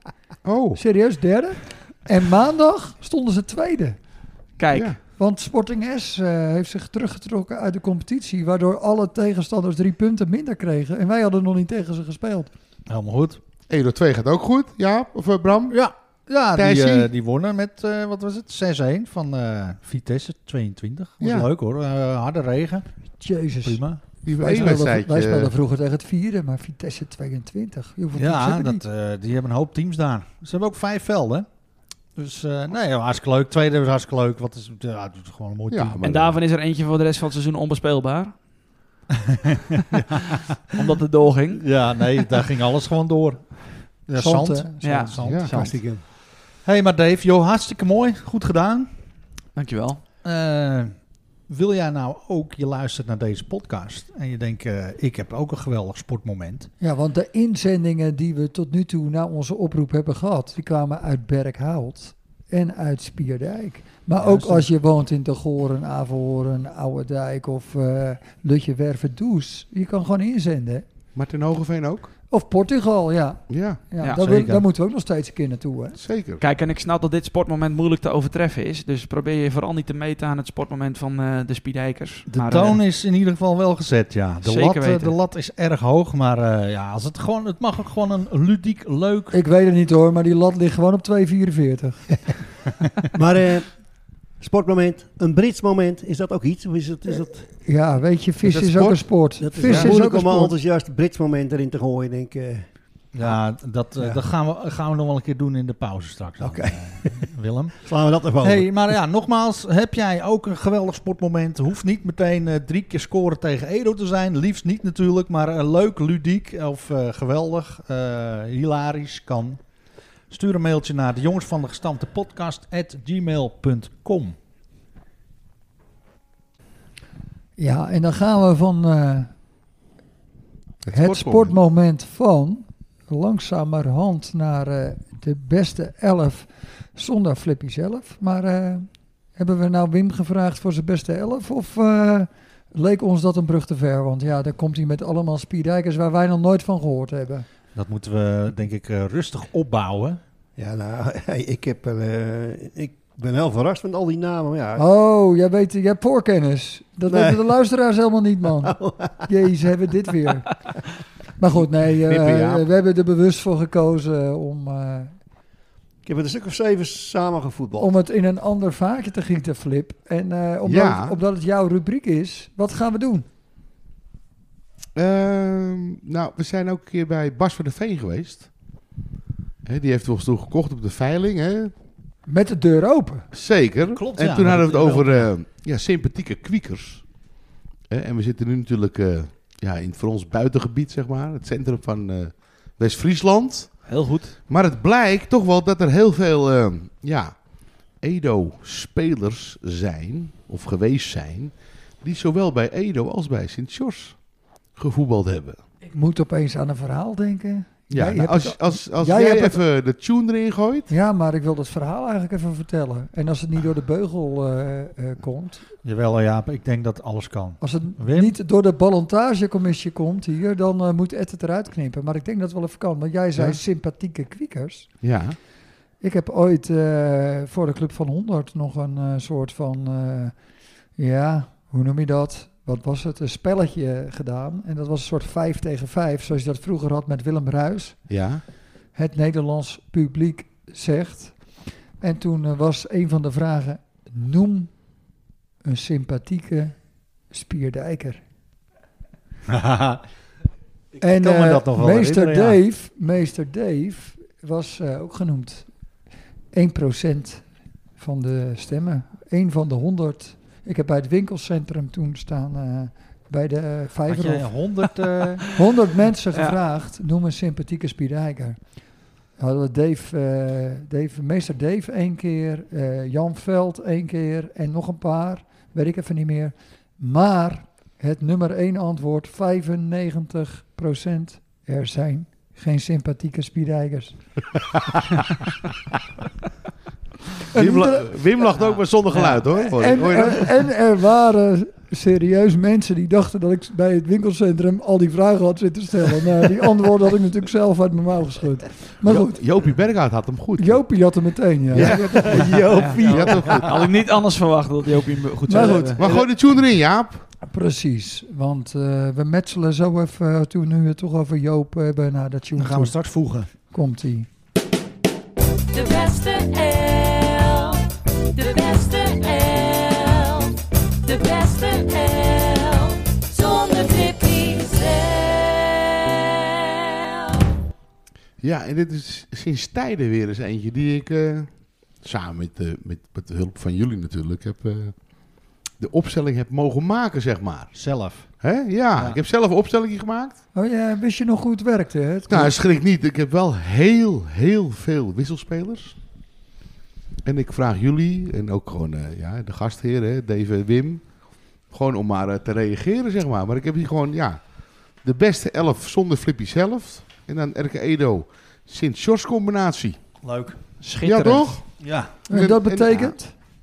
Oh, Serieus, derde. En maandag stonden ze tweede. Kijk, Ja. Want Sporting S eh, heeft zich teruggetrokken uit de competitie, waardoor alle tegenstanders drie punten minder kregen. En wij hadden nog niet tegen ze gespeeld. Helemaal goed. Edo 2 gaat ook goed, Jaap of eh, Bram. Ja, ja die, Thijsie? eh, die wonnen met, eh, wat was het, 6-1 van eh, Vitesse 22. Was Ja. leuk hoor, Eh, harde regen, Jezus. prima. Die Wij één speelden, wij wedstrijdje. speelden vroeger tegen het vierde, maar Vitesse 22. Hoeveel teams Ja, hebben die? dat, eh, die hebben een hoop teams daar. Ze hebben ook vijf velden. Dus eh, nee, ja, hartstikke leuk. Tweede was hartstikke leuk. Wat is, ja, het is gewoon een mooi Ja, team. maar- en daarvan is er eentje voor de rest van het seizoen onbespeelbaar. Omdat het doorging. Ja, nee, daar ging alles gewoon door. Ja, Zand, zand. hè? Ja. Zand, Ja. zand. Hartstikke. Hey, maar Dave, joh, hartstikke mooi. Goed gedaan. Dankjewel. Eh, wil jij nou ook, je luistert naar deze podcast en je denkt, eh, ik heb ook een geweldig sportmoment. Ja, want de inzendingen die we tot nu toe na onze oproep hebben gehad, die kwamen uit Berkhout en uit Spierdijk. Maar ook Juist. als je woont in De Goren, Averhoorn, Ouwendijk of eh Lutje Wervendoes, je kan gewoon inzenden. Martin Hogeveen ook. Of Portugal, ja. Ja, ja, Ja, daar, wil- zeker. daar moeten we ook nog steeds een keer naartoe. Hè? zeker. Kijk, en ik snap dat dit sportmoment moeilijk te overtreffen is. Dus probeer je vooral niet te meten aan het sportmoment van eh, de Spiedijkers. De Maar, toon eh, is in ieder geval wel gezet, ja. De, Zeker lat, eh, weten. de lat is erg hoog, maar eh, ja, als het, gewoon, het mag ook gewoon een ludiek, leuk... Ik weet het niet hoor, maar die lat ligt gewoon op 2,44. Maar eh, sportmoment, een Brits moment, is dat ook iets? Of is het, is dat, Ja, weet je, vis dat is, ook sport? een sport. dat Eh, vis is is ook moeilijk een om een sport. enthousiast Brits moment erin te gooien, denk ik. eh. Ja, dat, eh, Ja. dat gaan, we, gaan we nog wel een keer doen in de pauze straks. dan, Oké. eh, Willem. slaan we dat ervan? Hey, maar ja, nogmaals, heb jij ook een geweldig sportmoment? Hoeft niet meteen eh, drie keer scoren tegen Edo te zijn. Liefst niet natuurlijk, maar eh, leuk, ludiek of eh, geweldig, eh, hilarisch kan. Stuur een mailtje naar de jongens van de gestampte podcast at gmail.com. Ja, en dan gaan we van eh, Het, Het sportmoment van langzamerhand naar eh, de beste elf zonder Flippy zelf. Maar eh, hebben we nou Wim gevraagd voor zijn beste elf? Of eh, leek ons dat een brug te ver? Want ja, daar komt hij met allemaal spierdijkers waar wij nog nooit van gehoord hebben. Dat moeten we denk ik eh, rustig opbouwen. Ja, nou, hey, ik, heb, eh, ik ben heel verrast met al die namen. maar Ja, Oh, jij weet, jij hebt voorkennis. Dat Nee. weten de luisteraars helemaal niet, man. Jezus, hebben we dit weer. Maar goed, nee, eh, Knippen, Jaap. we hebben er bewust voor gekozen om... eh, Ik heb het een stuk of zeven samengevoetbald. om het in een ander vaatje te gieten, Flip. En eh, omdat, Ja. het, omdat het jouw rubriek is, wat gaan we doen? Ehm, nou, we zijn ook een keer bij Bas van de Veen geweest. Hè, die heeft ons toen gekocht op de veiling. Hè? Met de deur open. Zeker. Klopt, en ja, toen hadden we het dat- over eh, ja, sympathieke kwiekers. Hè, en we zitten nu natuurlijk eh, ja, in het voor ons buitengebied, zeg maar. Het centrum van eh, West-Friesland. Heel goed. Maar het blijkt toch wel dat er heel veel eh, ja, Edo-spelers zijn. of geweest zijn, die zowel bij Edo als bij Sint-Jors gevoetbald hebben. Ik moet opeens aan een verhaal denken. Ja, Jij nou, hebt als, het- als, als jij jij, hebt het- even de tune erin gooit, Ja, maar ik wil dat verhaal eigenlijk even vertellen. En als het niet door de beugel eh, eh, komt, Jawel, Jaap, ik denk dat alles kan. als het Wim? niet door de ballantagecommissie komt hier, dan eh, moet Ed het eruit knippen. Maar ik denk dat het wel even kan, want jij zei Ja. sympathieke kwiekers. ja, Ik heb ooit eh, voor de Club van 100 nog een eh, soort van, eh, ja, hoe noem je dat? Wat was het? Een spelletje gedaan. En dat was een soort 5 tegen 5, zoals je dat vroeger had met Willem Ruis ja, het Nederlands publiek zegt. En toen eh, was een van de vragen: noem een sympathieke spierdijker. en kan me eh, dat nog wel meester, herinneren, Dave, meester Dave was eh, ook genoemd. 1% van de stemmen. 1 van de 100. Ik heb bij het winkelcentrum toen staan eh, bij de eh, Had vijver. jij of- 100... eh, 100 mensen Ja. gevraagd, noem een sympathieke spierdijker. Hadden we Dave, eh, Dave, meester Dave één keer, eh, Jan Veld één keer en nog een paar, weet ik even niet meer. Maar het nummer één antwoord, 95 er zijn geen sympathieke spierdijkers. Een Wim, la- iedere- Wim lacht ook maar zonder geluid hoor. Hoor je- en, hoor je dat? en, en er waren serieus mensen die dachten dat ik bij het winkelcentrum al die vragen had zitten stellen. Nou, die antwoorden had ik natuurlijk zelf uit mijn mouw geschud. Maar Jo- goed, Jopie Berghout had hem goed. Jopie had er meteen, ja. Ja. Die Jopie. had hem goed. Had ik niet anders verwacht dat Jopie hem goed zou Maar goed. hebben. Maar gooi de tune erin, Jaap. Precies, want eh, we metselen zo even, eh, toen nu we het toch over Joop hebben, naar dat tune dan gaan we toe. straks voegen. komt-ie. De beste elf. De beste elf. De beste elf. Zonder Tippy zelf. Ja, en dit is sinds tijden weer eens eentje die ik eh, samen met, eh, met, met de hulp van jullie natuurlijk heb, eh, de opstelling heb mogen maken, zeg maar. Zelf. Hè? Ja, ik heb zelf een opstelling gemaakt. Oh ja, wist je nog hoe het werkte? hè? Het Nou, schrik niet. Ik heb wel heel, heel veel wisselspelers. En ik vraag jullie en ook gewoon eh, ja, de gastheren, hè, Dave en Wim, gewoon om maar eh, te reageren, zeg maar. Maar ik heb hier gewoon, ja, de beste elf zonder Flippy zelf. En dan Erke Edo, Sint-George combinatie. Leuk. Ja, Schitterend. toch? Ja. en dat betekent?